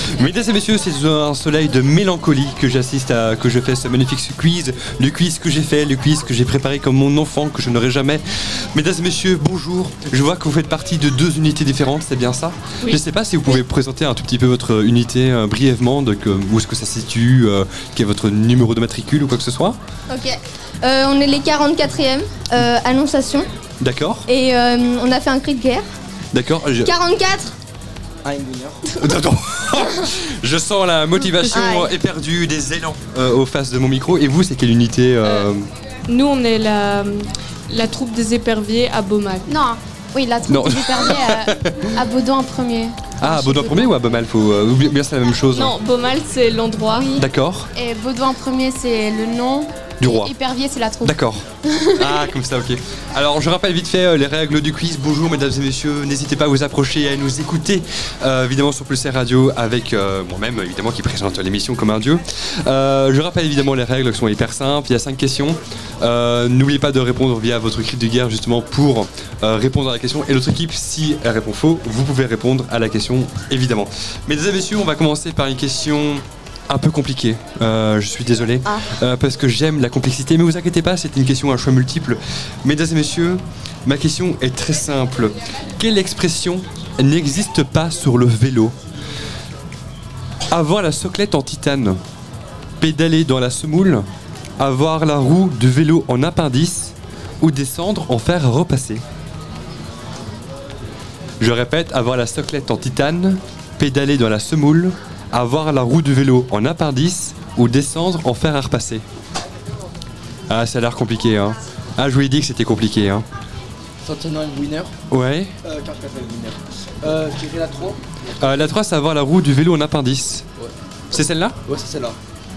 Mesdames et messieurs, c'est sous un soleil de mélancolie que j'assiste à, que je fais ce magnifique quiz, le quiz que j'ai fait, le quiz que j'ai préparé comme mon enfant que je n'aurai jamais. Mesdames et messieurs, bonjour. Je vois que vous faites partie de deux unités différentes, c'est bien ça Oui. Je ne sais pas si vous pouvez présenter un tout petit peu votre unité euh, brièvement, de que- où est-ce que ça se situe, euh, quel est votre numéro de matricule ou quoi que ce soit. Ok. Euh, on est les 44e, euh, Annonciation, D'accord, et euh, on a fait un cri de guerre. d'accord. je- 44 Attends. Je sens la motivation Aïe. éperdue, des élans euh, aux faces de mon micro. Et vous, c'est quelle unité euh, Nous, on est la, la troupe des éperviers à Beaumac. Non, oui, la troupe Non. des éperviers euh, à, à Baudouin en premier. Ah, Baudouin premier ou à Bamal faut, euh, ou bien- bien c'est la même chose. Non, Beaumal, c'est l'endroit. D'accord, Et Baudouin en premier, c'est le nom. du roi. Et Épervier, c'est la troupe. D'accord. Ah, comme ça, ok. Alors, je rappelle vite fait euh, les règles du quiz. Bonjour, mesdames et messieurs. N'hésitez pas à vous approcher et à nous écouter, euh, évidemment, sur Pulsar Radio, avec euh, moi-même, évidemment, qui présente l'émission comme un dieu. Euh, je rappelle évidemment les règles qui sont hyper simples. Il y a cinq questions. Euh, N'oubliez pas de répondre via votre cri de guerre, justement, pour euh, répondre à la question. Et l'autre équipe, si elle répond faux, vous pouvez répondre à la question, évidemment. Mesdames et messieurs, on va commencer par une question un peu compliquée. Euh, je suis désolé. Euh, parce que j'aime la complexité. Mais vous inquiétez pas, c'est une question à choix multiple. Mesdames et messieurs, ma question est très simple. Quelle expression n'existe pas sur le vélo Avoir la soclette en titane, pédaler dans la semoule, avoir la roue du vélo en appendice ou descendre en fer à repasser. Je répète, avoir la soclette en titane, pédaler dans la semoule, avoir la roue du vélo en appendice ou descendre en fer à repasser. Ah, ça a l'air compliqué, hein. Ah, je vous ai dit que c'était compliqué, hein. Sentinel Winner, Ouais. euh, carte Winner. Euh, je dirais la 3. Euh, la 3, c'est avoir la roue du vélo en appendice. Ouais. C'est celle-là Ouais, c'est celle-là.